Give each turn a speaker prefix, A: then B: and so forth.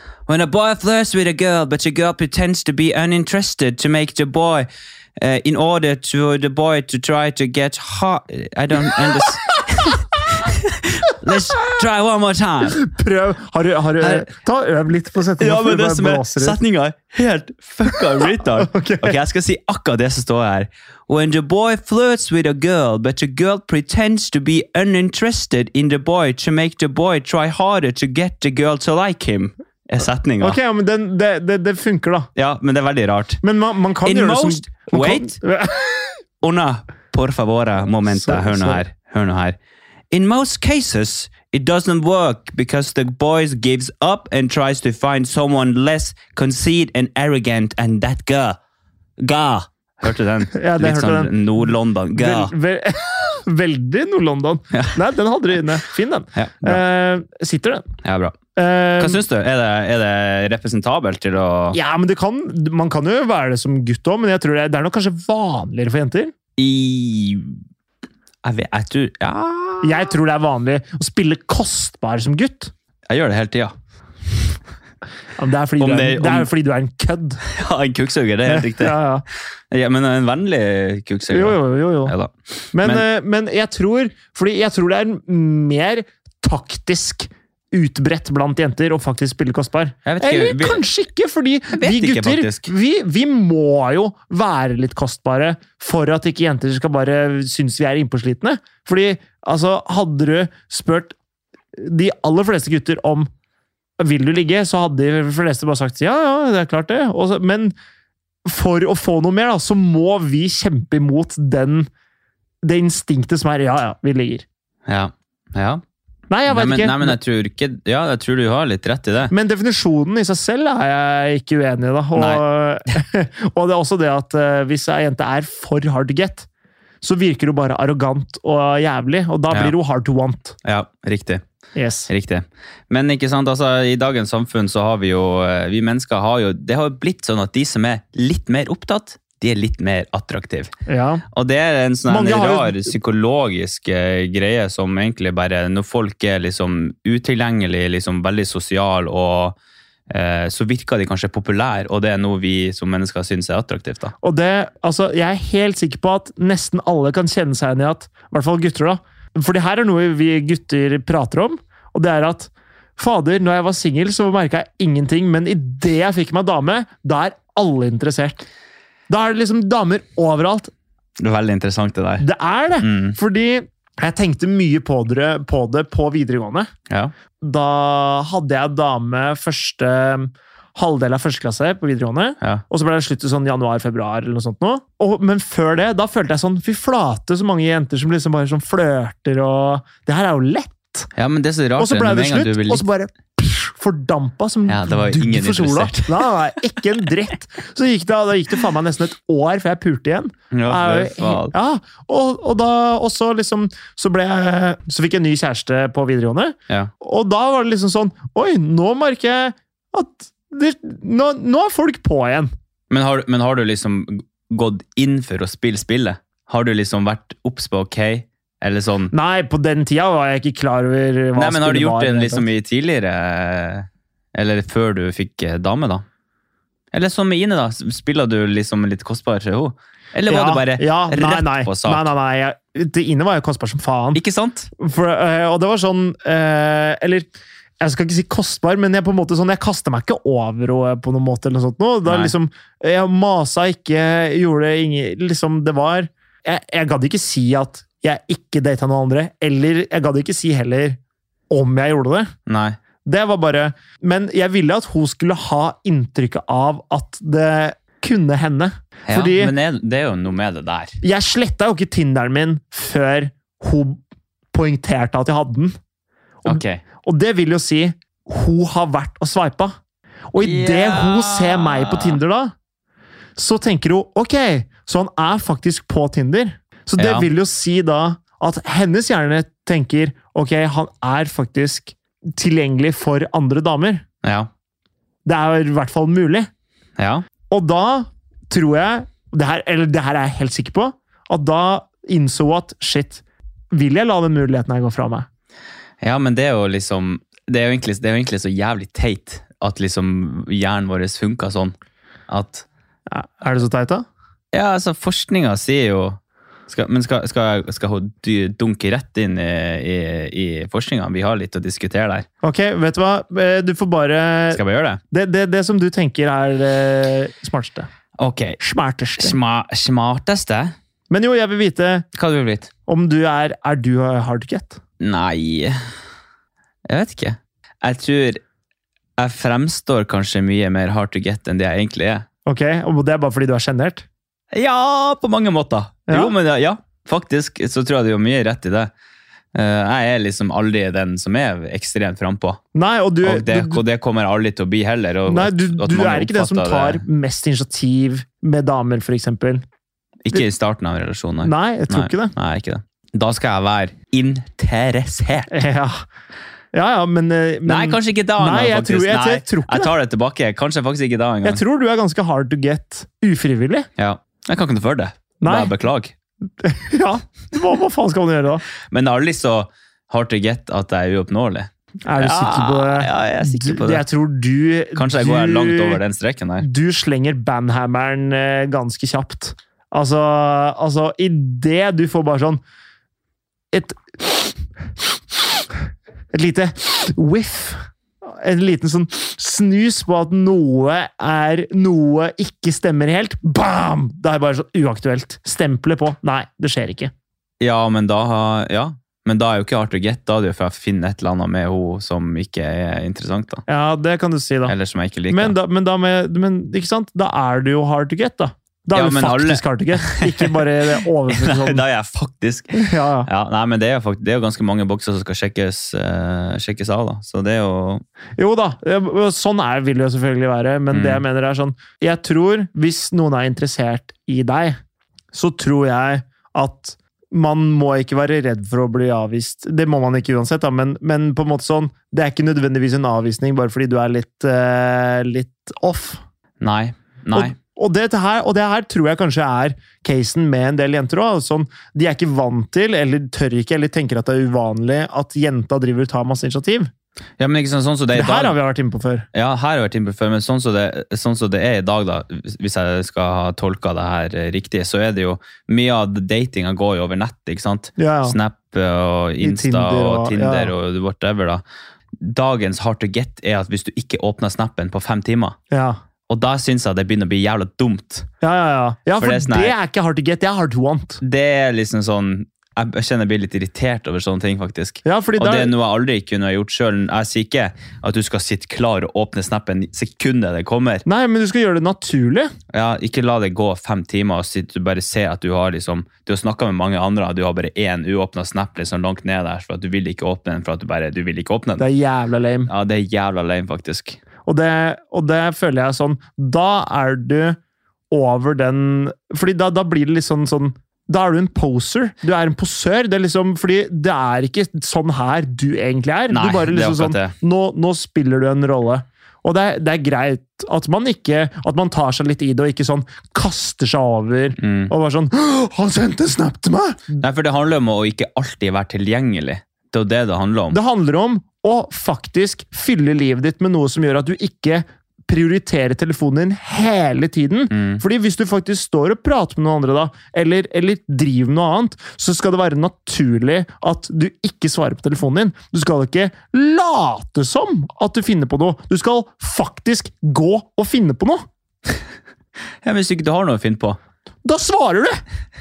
A: When a boy flirts with a girl, but the girl pretends to be uninterested to make the boy, uh, in order to the boy to try to get hot. uh, I don't understand. Let's try one more time.
B: Prøv! Har du, har du,
A: Nei.
B: ta Øv litt på setninga.
A: Ja, men det som er setninga er helt fucka retard.
B: Ok.
A: ok, jeg skal si akkurat det som står her. When the boy flirts with a girl, but the girl pretends to be uninterested in the boy to make the boy try harder to get the girl to like him. Er setninga.
B: Ok, ja, men den, det, det, det funker, da.
A: Ja, men det er veldig rart.
B: Men man, man kan
A: In
B: gjøre
A: most-
B: det som man kan-
A: Wait. Una, por favor, momenta,
B: Sorry,
A: hør nå
B: sorry.
A: her. Hør nå her. In most cases, it doesn't work because the boys gives up and tries to find someone less conceited and arrogant and that girl. Ga. Hørte den?
B: Ja, det
A: Litt
B: hørte
A: sånn Nord-London. Ga.
B: Vel, vel, veldig Nord-London. Nei, den hadde du inne. Fin den.
A: Ja, bra.
B: Eh, sitter den.
A: Ja, bra.
B: Eh,
A: Hva syns du? Er det, er det representabelt til å
B: ja, men det kan, Man kan jo være det som gutt òg, men jeg tror det, er- det er nok kanskje vanligere for jenter.
A: I Jeg vet Jeg tror Ja.
B: Jeg tror det er vanlig å spille kostbar som gutt.
A: Jeg gjør det hele tida.
B: Ja, men det, er fordi
A: Om
B: du er,
A: det-
B: det er
A: om-
B: fordi du er en kødd.
A: Ja, en kukksuger, det er helt riktig.
B: Ja, ja.
A: Ja, men en vennlig kukksuger.
B: Jo, jo, jo. jo.
A: Ja da.
B: Men,
A: Men-
B: eh, men jeg tror Fordi jeg tror det er mer taktisk utbredt blant jenter å faktisk spille kostbar.
A: Jeg vet ikke,
B: Eller
A: vi-
B: kanskje ikke, fordi
A: vet
B: vi
A: ikke,
B: gutter
A: faktisk.
B: vi, vi må jo være litt kostbare for at ikke jenter skal bare synes vi er innpåslitne. Fordi altså, hadde du spurt de aller fleste gutter om vil du ligge, så hadde de fleste bare sagt ja, ja, det er klart det. Og så, men for å få noe mer, da, så må vi kjempe imot den, det instinktet som er ja, ja, vi ligger.
A: Ja. ja.
B: Nei, jeg
A: nei,
B: veit
A: men,
B: ikke.
A: Nei, men jeg tror ikke Ja, jeg tror du har litt rett i det.
B: Men definisjonen i seg selv er jeg ikke uenig i. da. Og, og det er også det at eh, hvis ei jente er for hard to get, så virker hun bare arrogant og jævlig, og da
A: Ja.
B: blir hun hard to want.
A: Ja, riktig.
B: Yes.
A: riktig. Men ikke sant, altså, i dagens samfunn så har vi jo eh, Vi mennesker har jo Det har jo blitt sånn at de som er litt mer opptatt, de er litt mer attraktive.
B: Ja.
A: Og det er en sånn
B: Mange
A: en
B: har jo-
A: rar psykologisk eh, greie som egentlig bare Når folk er liksom utilgjengelig, liksom veldig sosial og eh, så virker de kanskje populære, og det er noe vi som mennesker syns er attraktivt. da.
B: Og det, altså, jeg er helt sikker på at nesten alle kan kjenne seg igjen i at I hvert fall gutter, da. For det her er noe vi gutter prater om, og det er at Fader, når jeg var singel, så merka jeg ingenting, men idet jeg fikk meg dame, da er alle interessert. Da er det liksom damer overalt.
A: Det er Veldig interessant, det der.
B: Det er det!
A: Mm.
B: Fordi jeg tenkte mye på, dere, på det på videregående.
A: Ja.
B: Da hadde jeg dame første um, halvdel av første klasse på videregående.
A: ja.
B: Og så ble det slutt i sånn januar-februar eller noe sånt. Nå. Og, men før det, da følte jeg sånn Fy flate, så mange jenter som liksom bare sånn flørter og Det her er jo lett!
A: Ja, men det er så rart.
B: Og så
A: det,
B: ble
A: med
B: det
A: en gang
B: slutt,
A: du blir
B: og så bare pff, fordampa som
A: Ja, det var jo
B: dugg
A: ingen
B: for sola.
A: interessert.
B: Nei, nei, ikke en dritt. Så gikk det, da gikk det faen meg nesten et år før jeg pulte igjen.
A: Ja,
B: Er
A: for
B: jo
A: faen.
B: he- ja, og, og da og så liksom så, ble jeg, så fikk jeg en ny kjæreste på videregående,
A: Ja.
B: og da var det liksom sånn Oi, nå merker jeg at det, nå, nå er folk på igjen.
A: Men, har, men har du liksom gått inn for å spille spillet? Har du liksom vært obs på OK? Eller sånn
B: Nei, på den tida var jeg ikke klar over hva
A: Nei, men har du
B: spillet
A: gjort liksom det liksom
B: var, rett og
A: i tidligere Eller før du fikk eh, dame, da. Eller som med Ine, da. Spiller du liksom litt kostbar til henne? Eller var
B: ja,
A: du bare
B: ja, nei,
A: rett
B: nei,
A: på sak?
B: Nei, nei, nei. Jeg, det inne var jo kostbart som faen.
A: Ikke sant?
B: For, eh, og det var sånn eh, Eller jeg skal ikke si kostbar, men jeg på en måte sånn, jeg kasta meg ikke over henne på noen måte. eller noe sånt. nå. Da,
A: Nei.
B: liksom, jeg masa ikke, gjorde ingen liksom, Det var Jeg, jeg gadd ikke si at jeg ikke data noen andre, eller jeg gadd ikke si heller om jeg gjorde det.
A: Nei.
B: Det var bare Men jeg ville at hun skulle ha inntrykket av at det kunne hende.
A: Ja,
B: Fordi-
A: Men er- det er jo noe med det der.
B: Jeg sletta jo ikke Tinderen min før hun poengterte at jeg hadde den. Om-
A: Ok.
B: Og det vil jo si hun har vært og sveipa. Og idet
A: Ja.
B: hun ser meg på Tinder, da, så tenker hun ok, så han er faktisk på Tinder. Så det
A: Ja.
B: vil jo si da at hennes hjerne tenker ok, han er faktisk tilgjengelig for andre damer.
A: Ja.
B: Det er i hvert fall mulig.
A: ja.
B: Og da tror jeg, det her, eller det her er jeg helt sikker på, at da innså hun at shit, vil jeg la den muligheten her gå fra meg?
A: Ja, men det er jo liksom Det er jo egentlig, det er jo egentlig så jævlig teit at liksom hjernen vår funker sånn. At
B: Ja, Er det så teit, da?
A: Ja, altså, forskninga sier jo skal, Men skal, skal, skal hun dy- dunke rett inn i, i, i forskninga? Vi har litt å diskutere der.
B: Ok, vet du hva? Eh, Du får bare
A: Skal vi gjøre det?
B: det, det, det som du tenker er det smarteste.
A: Ok.
B: Smerteste.
A: Sma, smarteste?
B: Men jo, jeg vil vite
A: Hva hadde du blitt?
B: om du er Er du hardget?
A: Nei Jeg vet ikke. Jeg tror jeg fremstår kanskje mye mer hard to get enn det jeg egentlig er.
B: Ok, og det er bare fordi du er sjenert?
A: Ja, på mange måter.
B: Ja.
A: Jo, men ja, ja, faktisk så tror jeg du har mye rett i det. Eh, Jeg er liksom aldri den som er ekstremt frampå.
B: Nei, og du,
A: Og det,
B: du,
A: og det kommer jeg aldri til å bli heller. Og,
B: nei, du,
A: at
B: du
A: mange
B: er ikke den som
A: oppfatter
B: tar
A: det-
B: mest initiativ med damer, for eksempel.
A: Ikke i starten av relasjonen.
B: Nei, jeg tror
A: Nei,
B: ikke det.
A: Nei, ikke det. Da skal jeg være interessert.
B: Ja, ja, ja men, eh, men
A: nei, kanskje ikke da engang,
B: Nei, jeg tror-
A: faktisk.
B: jeg-
A: Nei,
B: jeg tror ikke
A: jeg tar det tilbake. Kanskje faktisk ikke da engang.
B: Jeg
A: Jeg,
B: tror du er ganske hard to get ufrivillig.
A: ja. jeg kan ikke noe for det.
B: Nei.
A: Bare beklag.
B: Ja, hva, hva faen skal man gjøre da?
A: Men det er aldri så hard to get at jeg er uoppnåelig.
B: Er du
A: Ja,
B: sikker på det?
A: ja, jeg er sikker på
B: Du-
A: det.
B: Jeg tror du
A: Kanskje jeg
B: du,
A: går langt over den streken der.
B: Du slenger banhammeren eh, ganske kjapt. Altså, altså idet du får bare sånn Et Et lite whiff. En liten sånn snus på at noe er Noe ikke stemmer helt. Bam! Det er bare så uaktuelt. Stempelet på. Nei, det skjer ikke.
A: Ja, men da, har- ja. men da er jo ikke hard to get. Da er det jo for jeg finner et eller annet med henne som ikke er interessant. da.
B: Ja, det kan du si, da.
A: Eller som jeg ikke liker.
B: Men, da, men, da med, men ikke sant? Da er du jo hard to get, da. Da er
A: Ja,
B: du
A: men
B: faktisk
A: alle-
B: hard to get, ikke bare det overfor
A: Nei,
B: sånn.
A: da er jeg faktisk
B: Ja, ja.
A: ja, Nei, men det er, jo fakt- det er jo ganske mange bokser som skal sjekkes, eh, sjekkes av, da. Så det er jo
B: Jo da, sånn er, vil det jo selvfølgelig være, men
A: Mm.
B: det jeg mener er sånn Jeg tror, hvis noen er interessert i deg, så tror jeg at man må ikke være redd for å bli avvist. Det må man ikke uansett, da, men, men på en måte sånn, det er ikke nødvendigvis en avvisning bare fordi du er litt, eh, litt off.
A: Nei. Nei.
B: Og, og, dette her, og det her tror jeg kanskje er casen med en del jenter òg. Sånn, de er ikke vant til, eller tør ikke, eller tenker at det er uvanlig at jenta driver og tar masse initiativ.
A: Ja, men ikke sånn, sånn som det er
B: Det
A: i
B: her
A: dag.
B: har vi vært inne på før.
A: Ja, her har jeg vært inne på før, men sånn som det, sånn som det er i dag, da, hvis jeg skal ha tolka det her eh, riktig, så er det jo mye av datinga går jo over nett, ikke sant?
B: Ja, ja.
A: Snap eh, og Insta
B: Tinder og-
A: og Tinder
B: ja.
A: og whatever. da. Dagens hard to get er at hvis du ikke åpner snappen på fem timer,
B: Ja,
A: og da syns jeg det begynner å bli jævla dumt.
B: ja, ja. ja. ja
A: For
B: for,
A: det er sånn her-
B: det er ikke hard to get, det er hard to want.
A: Det er liksom sånn Jeg jeg kjenner jeg blir litt irritert over sånne ting, faktisk.
B: Ja, fordi
A: Og
B: da,
A: det er noe jeg aldri kunne ha gjort sjøl. Jeg sier ikke at du skal sitte klar og åpne snappen sekundet det kommer.
B: Nei, men du skal gjøre det naturlig.
A: Ja, ikke la det gå fem timer og sitte, du bare se at du har liksom Du har snakka med mange andre, og du har bare én uåpna snap liksom langt ned der, for at du vil ikke åpne den for at du bare du vil ikke åpne den.
B: Det er jævla lame.
A: Ja, det er jævla lame, faktisk.
B: Og det, og det føler jeg er sånn Da er du over den Fordi da, da blir det litt sånn, sånn Da er du en poser. Du er en posør. Det er liksom, fordi det er ikke sånn her du egentlig er.
A: Nei,
B: du bare
A: det er
B: liksom sånn
A: akkurat
B: nå, nå spiller du en rolle. Og det er, det er greit at man ikke At man tar seg litt i det, og ikke sånn kaster seg over.
A: Mm.
B: Og bare sånn «Åh, 'Han sendte en snap til meg!'
A: Nei, for det handler om å ikke alltid være tilgjengelig. Det er jo det det handler om.
B: Det handler om og faktisk fylle livet ditt med noe som gjør at du ikke prioriterer telefonen din hele tiden.
A: Mm.
B: Fordi hvis du faktisk står og prater med noen andre, da, eller, eller driver noe annet, så skal det være naturlig at du ikke svarer på telefonen din. Du skal ikke late som at du finner på noe. Du skal faktisk gå og finne på noe.
A: Ja, men Hvis ikke du har noe å finne på.
B: Da svarer du!